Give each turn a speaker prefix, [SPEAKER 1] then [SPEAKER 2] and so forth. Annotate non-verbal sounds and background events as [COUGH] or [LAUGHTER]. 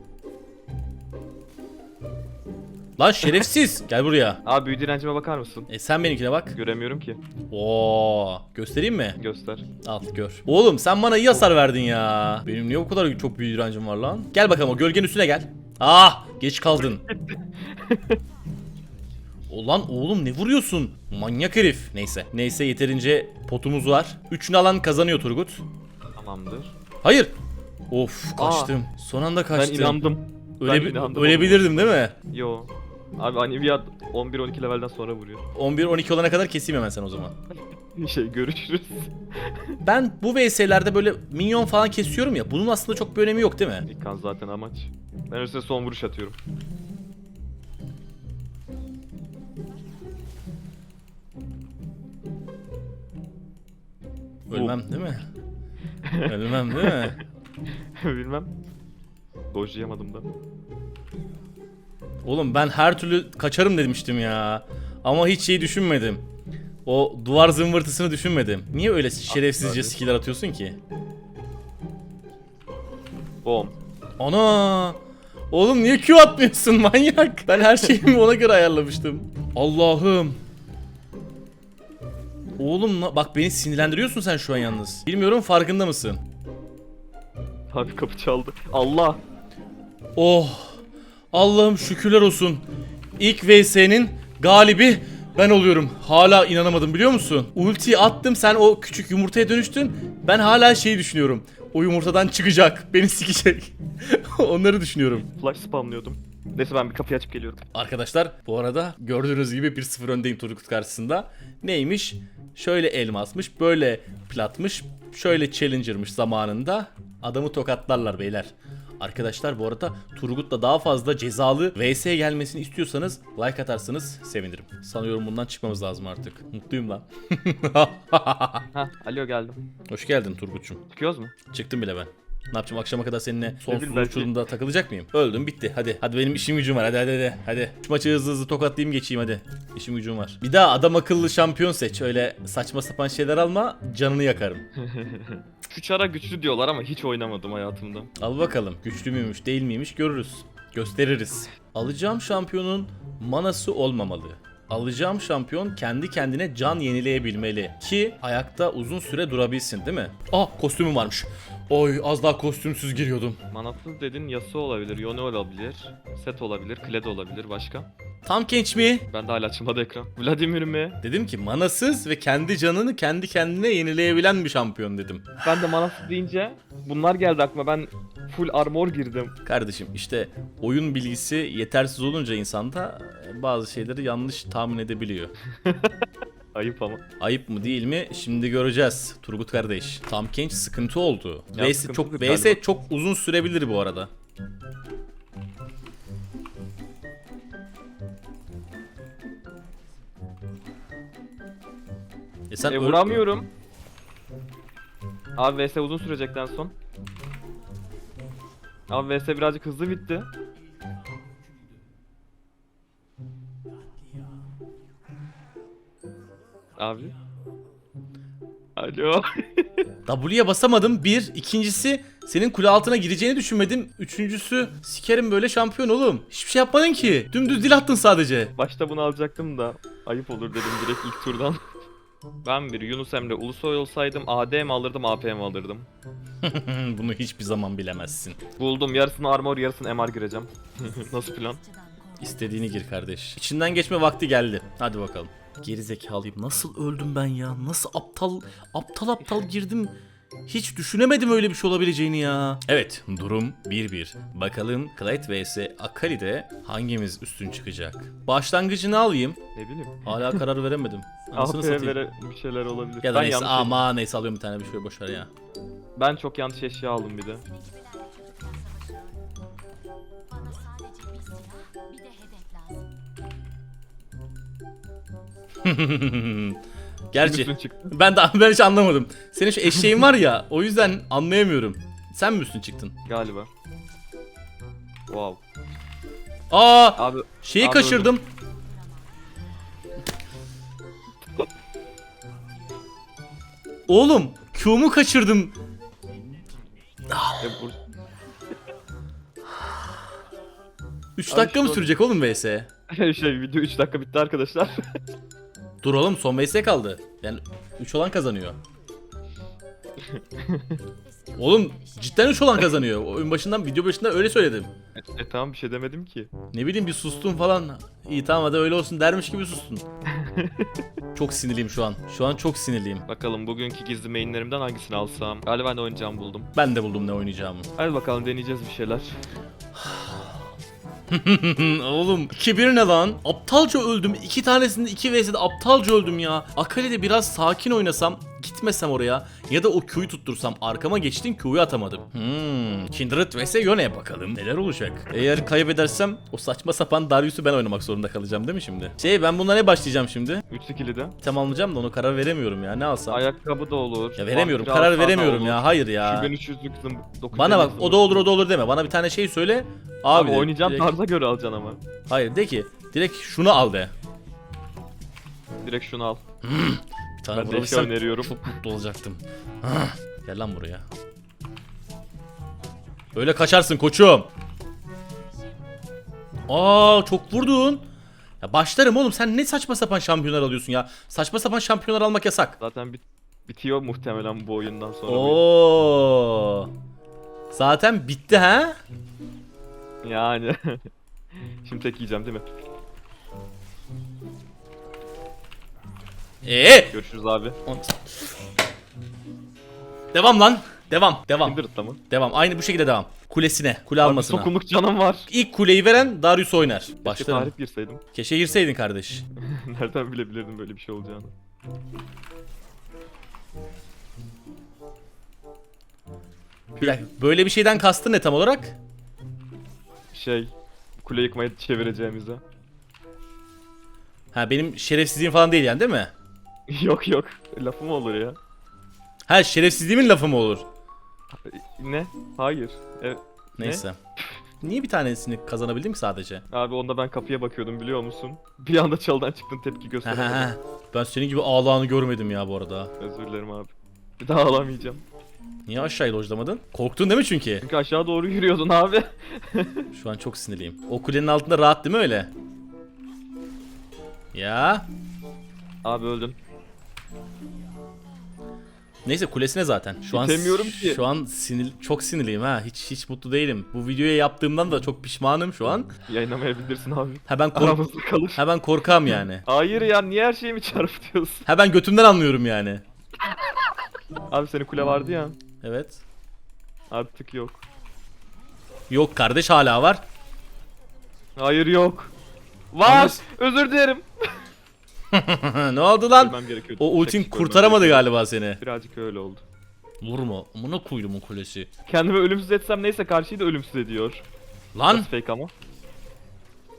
[SPEAKER 1] Lan şerefsiz. [LAUGHS] Gel buraya.
[SPEAKER 2] Abi büyü direncime bakar mısın?
[SPEAKER 1] E sen benimkine bak.
[SPEAKER 2] Göremiyorum ki.
[SPEAKER 1] Oo, göstereyim mi?
[SPEAKER 2] Göster.
[SPEAKER 1] Al gör. Oğlum sen bana iyi hasar verdin ya. Benim niye bu kadar çok büyük direncim var lan? Gel bakalım o gölgenin üstüne gel. Ah geç kaldın. [LAUGHS] Ulan oğlum ne vuruyorsun? Manyak herif. Neyse. Neyse yeterince potumuz var. Üçünü alan kazanıyor Turgut.
[SPEAKER 2] Tamamdır.
[SPEAKER 1] Hayır. Of kaçtım. Son anda kaçtım.
[SPEAKER 2] Ben inandım.
[SPEAKER 1] Öyle,
[SPEAKER 2] ben inandım.
[SPEAKER 1] ölebilirdim değil mi?
[SPEAKER 2] Yo. Abi Anivia 11-12 levelden sonra vuruyor.
[SPEAKER 1] 11-12 olana kadar keseyim hemen sen o zaman. [LAUGHS]
[SPEAKER 2] Şey görüşürüz.
[SPEAKER 1] Ben bu VS'lerde böyle minyon falan kesiyorum ya. Bunun aslında çok bir önemi yok değil mi?
[SPEAKER 2] İlk kan zaten amaç. Ben üstüne son vuruş atıyorum.
[SPEAKER 1] Ölmem değil mi? Ölmem değil mi? [LAUGHS]
[SPEAKER 2] Bilmem. Dojlayamadım da.
[SPEAKER 1] Oğlum ben her türlü kaçarım demiştim ya. Ama hiç şeyi düşünmedim. O duvar zımbırtısını düşünmedim. Niye öyle şerefsizce
[SPEAKER 2] abi.
[SPEAKER 1] skiller atıyorsun ki?
[SPEAKER 2] Bom.
[SPEAKER 1] Ana! Oğlum niye Q atmıyorsun [LAUGHS] manyak? Ben her şeyimi ona göre ayarlamıştım. Allah'ım. Oğlum bak beni sinirlendiriyorsun sen şu an yalnız. Bilmiyorum farkında mısın?
[SPEAKER 2] Abi kapı çaldı. Allah.
[SPEAKER 1] Oh! Allah'ım şükürler olsun. İlk VS'nin galibi ben oluyorum. Hala inanamadım biliyor musun? Ultiyi attım sen o küçük yumurtaya dönüştün. Ben hala şeyi düşünüyorum. O yumurtadan çıkacak. Beni sikecek. [LAUGHS] Onları düşünüyorum.
[SPEAKER 2] Flash spamlıyordum. Neyse ben bir kapıyı açıp geliyorum.
[SPEAKER 1] Arkadaşlar bu arada gördüğünüz gibi 1-0 öndeyim Turgut karşısında. Neymiş? Şöyle elmasmış, böyle platmış, şöyle challenger'mış zamanında. Adamı tokatlarlar beyler. Arkadaşlar bu arada Turgut'la daha fazla cezalı VS gelmesini istiyorsanız like atarsanız sevinirim. Sanıyorum bundan çıkmamız lazım artık. Mutluyum lan. [LAUGHS]
[SPEAKER 2] Ha, alo geldim.
[SPEAKER 1] Hoş geldin Turgut'cum.
[SPEAKER 2] Çıkıyoruz mu?
[SPEAKER 1] Çıktım bile ben. Ne yapacağım akşama kadar seninle sonsuz uçurumda takılacak mıyım? Öldüm bitti hadi. Hadi benim işim gücüm var hadi hadi hadi. Hadi şu maçı hızlı hızlı tokatlayayım geçeyim hadi. İşim gücüm var. Bir daha adam akıllı şampiyon seç. Öyle saçma sapan şeyler alma canını yakarım. [LAUGHS]
[SPEAKER 2] Şu çara güçlü diyorlar ama hiç oynamadım hayatımda.
[SPEAKER 1] Al bakalım güçlü müymüş değil miymiş görürüz. Gösteririz. Alacağım şampiyonun manası olmamalı. Alacağım şampiyon kendi kendine can yenileyebilmeli ki ayakta uzun süre durabilsin değil mi? Ah kostümüm varmış. Oy az daha kostümsüz giriyordum.
[SPEAKER 2] Manasız dedin Yasuo olabilir, Yone olabilir, Set olabilir, Kled olabilir başka.
[SPEAKER 1] Tam genç mi?
[SPEAKER 2] Ben de hala açılmadı ekran. Vladimir mi?
[SPEAKER 1] Dedim ki manasız ve kendi canını kendi kendine yenileyebilen bir şampiyon dedim.
[SPEAKER 2] Ben de manasız deyince bunlar geldi aklıma. Ben full armor girdim.
[SPEAKER 1] Kardeşim işte oyun bilgisi yetersiz olunca insanda bazı şeyleri yanlış tahmin edebiliyor. [LAUGHS]
[SPEAKER 2] Ayıp ama.
[SPEAKER 1] Ayıp mı değil mi? Şimdi göreceğiz Turgut kardeş. Tam genç sıkıntı oldu.
[SPEAKER 2] Ya
[SPEAKER 1] VS çok VS
[SPEAKER 2] galiba.
[SPEAKER 1] çok uzun sürebilir bu arada. E sen
[SPEAKER 2] e vuramıyorum. Abi VS uzun sürecekten son. Abi VS birazcık hızlı bitti. Abi. Alo. [LAUGHS]
[SPEAKER 1] W'ye basamadım. Bir. ikincisi senin kule altına gireceğini düşünmedim. Üçüncüsü sikerim böyle şampiyon oğlum. Hiçbir şey yapmadın ki. Dümdüz dil attın sadece.
[SPEAKER 2] Başta bunu alacaktım da ayıp olur dedim direkt ilk turdan. Ben bir Yunus Emre Ulusoy olsaydım AD mi alırdım AP mi alırdım? [LAUGHS]
[SPEAKER 1] Bunu hiçbir zaman bilemezsin.
[SPEAKER 2] Buldum yarısını armor yarısını MR gireceğim. [LAUGHS] Nasıl plan?
[SPEAKER 1] İstediğini gir kardeş. İçinden geçme vakti geldi. Hadi bakalım. Geri zekalıyım. Nasıl öldüm ben ya? Nasıl aptal aptal aptal girdim. Hiç düşünemedim öyle bir şey olabileceğini ya. Evet durum 1-1. Bakalım Clyde vs Akali'de hangimiz üstün çıkacak? Başlangıcını alayım.
[SPEAKER 2] Ne bileyim.
[SPEAKER 1] Hala karar veremedim. [LAUGHS] Anasını satayım.
[SPEAKER 2] vere bir şeyler olabilir.
[SPEAKER 1] Ya da
[SPEAKER 2] ben
[SPEAKER 1] neyse
[SPEAKER 2] yanlış
[SPEAKER 1] ama neyse alıyorum bir tane bir şey boşver ya.
[SPEAKER 2] Ben çok yanlış eşya aldım bir de.
[SPEAKER 3] Bana sadece bir silah, bir de hedef lazım.
[SPEAKER 1] Gerçi
[SPEAKER 2] Üstün çıktı.
[SPEAKER 1] ben de ben hiç anlamadım. Senin şu eşeğin var ya o yüzden anlayamıyorum. Sen mi üstün çıktın?
[SPEAKER 2] Galiba. Wow.
[SPEAKER 1] Aa
[SPEAKER 2] Abi
[SPEAKER 1] şeyi
[SPEAKER 2] Abi
[SPEAKER 1] kaçırdım. Oğlum Q'mu kaçırdım.
[SPEAKER 2] e, bu...
[SPEAKER 1] 3
[SPEAKER 2] Abi
[SPEAKER 1] dakika mı sürecek oğlum VS? [LAUGHS]
[SPEAKER 2] şey video 3 dakika bitti arkadaşlar. [LAUGHS]
[SPEAKER 1] Dur oğlum son VS kaldı. Yani 3 olan kazanıyor. [LAUGHS] Oğlum cidden 3 olan kazanıyor. Oyun başından video başında öyle söyledim.
[SPEAKER 2] e tamam bir şey demedim ki.
[SPEAKER 1] Ne bileyim bir sustun falan. İyi tamam hadi öyle olsun dermiş gibi sustun. çok sinirliyim şu an. Şu an çok sinirliyim.
[SPEAKER 2] Bakalım bugünkü gizli mainlerimden hangisini alsam. Galiba ne oynayacağımı buldum.
[SPEAKER 1] Ben de buldum ne oynayacağımı.
[SPEAKER 2] Hadi bakalım deneyeceğiz bir şeyler. [LAUGHS]
[SPEAKER 1] Oğlum 2-1 ne lan? Aptalca öldüm. İki tanesinde 2 vs'de aptalca öldüm ya. Akali'de biraz sakin oynasam gitmesem oraya ya da o Q'yu tuttursam arkama geçtin Q'yu atamadım. Hmm. Kindred vs Yone'ye bakalım neler olacak. Eğer kaybedersem o saçma sapan Darius'u ben oynamak zorunda kalacağım değil mi şimdi? Şey ben bunlara ne başlayacağım şimdi?
[SPEAKER 2] 3 skill'i de.
[SPEAKER 1] Tam almayacağım da onu karar veremiyorum ya ne alsam?
[SPEAKER 2] Ayakkabı da olur.
[SPEAKER 1] ya veremiyorum
[SPEAKER 2] vampir
[SPEAKER 1] karar veremiyorum ya hayır ya.
[SPEAKER 2] Şu 1300'lük dokuz
[SPEAKER 1] Bana bak o da olur o da olur deme. Bana bir tane şey söyle. Abi,
[SPEAKER 2] Abi, oynayacağım
[SPEAKER 1] direkt-
[SPEAKER 2] tarza göre alacaksın ama.
[SPEAKER 1] Hayır de ki direkt şunu al de.
[SPEAKER 2] Direkt şunu al. [LAUGHS]
[SPEAKER 1] tane
[SPEAKER 2] Ben
[SPEAKER 1] vurabilsem
[SPEAKER 2] öneriyorum.
[SPEAKER 1] çok mutlu olacaktım. Ah, Gel lan buraya. Öyle kaçarsın koçum. Aa çok vurdun. Ya başlarım oğlum sen ne saçma sapan şampiyonlar alıyorsun ya. Saçma sapan şampiyonlar almak yasak.
[SPEAKER 2] Zaten bit bitiyor muhtemelen bu oyundan sonra.
[SPEAKER 1] Oo. Zaten bitti ha?
[SPEAKER 2] Yani. [LAUGHS] Şimdi tek yiyeceğim değil mi?
[SPEAKER 1] Ee,
[SPEAKER 2] Görüşürüz abi.
[SPEAKER 1] devam lan. Devam, devam.
[SPEAKER 2] Kindred'da mı?
[SPEAKER 1] Devam. Aynı bu şekilde devam. Kulesine, kule
[SPEAKER 2] Abi
[SPEAKER 1] almasına.
[SPEAKER 2] sokunluk canım var.
[SPEAKER 1] İlk kuleyi veren Darius oynar.
[SPEAKER 2] Keşke
[SPEAKER 1] Başlarım.
[SPEAKER 2] tarif girseydim.
[SPEAKER 1] Keşke girseydin kardeş. [LAUGHS]
[SPEAKER 2] Nereden bilebilirdim böyle bir şey olacağını.
[SPEAKER 1] Bir dakika, böyle bir şeyden kastın ne tam olarak?
[SPEAKER 2] Şey, kule yıkmaya çevireceğimize.
[SPEAKER 1] Ha benim şerefsizliğim falan değil yani değil mi? [LAUGHS]
[SPEAKER 2] yok yok, lafı mı olur ya?
[SPEAKER 1] Ha şerefsizliğimin lafı mı olur?
[SPEAKER 2] Ne? Hayır. Evet. Ne?
[SPEAKER 1] Neyse. Niye bir tanesini kazanabildim ki sadece?
[SPEAKER 2] Abi onda ben kapıya bakıyordum biliyor musun? Bir anda çaldan çıktın tepki gösteremedim. [LAUGHS]
[SPEAKER 1] ben senin gibi ağlağını görmedim ya bu arada.
[SPEAKER 2] Özür dilerim abi. Bir daha alamayacağım.
[SPEAKER 1] Niye aşağıya lojlamadın? Korktun değil mi çünkü?
[SPEAKER 2] Çünkü aşağı doğru yürüyordun abi. [LAUGHS]
[SPEAKER 1] Şu an çok sinirliyim. O kulenin altında rahat değil mi öyle? Ya.
[SPEAKER 2] Abi öldün.
[SPEAKER 1] Neyse kulesine zaten. Şu an
[SPEAKER 2] ki.
[SPEAKER 1] Şu an sinir çok sinirliyim ha. Hiç hiç mutlu değilim. Bu videoyu yaptığımdan da çok pişmanım şu an.
[SPEAKER 2] Yayınlamayabilirsin abi.
[SPEAKER 1] Ha ben kork
[SPEAKER 2] Aramızda kalır.
[SPEAKER 1] ha ben korkam yani.
[SPEAKER 2] Hayır ya niye her şeyimi çarpıtıyorsun?
[SPEAKER 1] Ha ben götümden anlıyorum yani.
[SPEAKER 2] Abi senin kule vardı ya.
[SPEAKER 1] Evet.
[SPEAKER 2] Artık yok.
[SPEAKER 1] Yok kardeş hala var.
[SPEAKER 2] Hayır yok. Var.
[SPEAKER 1] Yalnız-
[SPEAKER 2] Özür dilerim. [LAUGHS]
[SPEAKER 1] ne oldu lan?
[SPEAKER 2] Ölmem gerekiyordu.
[SPEAKER 1] O ultin
[SPEAKER 2] ölmem
[SPEAKER 1] kurtaramadı
[SPEAKER 2] gerekiyordu.
[SPEAKER 1] galiba seni.
[SPEAKER 2] Birazcık öyle oldu.
[SPEAKER 1] Vurma. Amına koydum o kulesi.
[SPEAKER 2] Kendimi ölümsüz etsem neyse karşıyı da ölümsüz ediyor.
[SPEAKER 1] Lan.
[SPEAKER 2] Nasıl fake ama?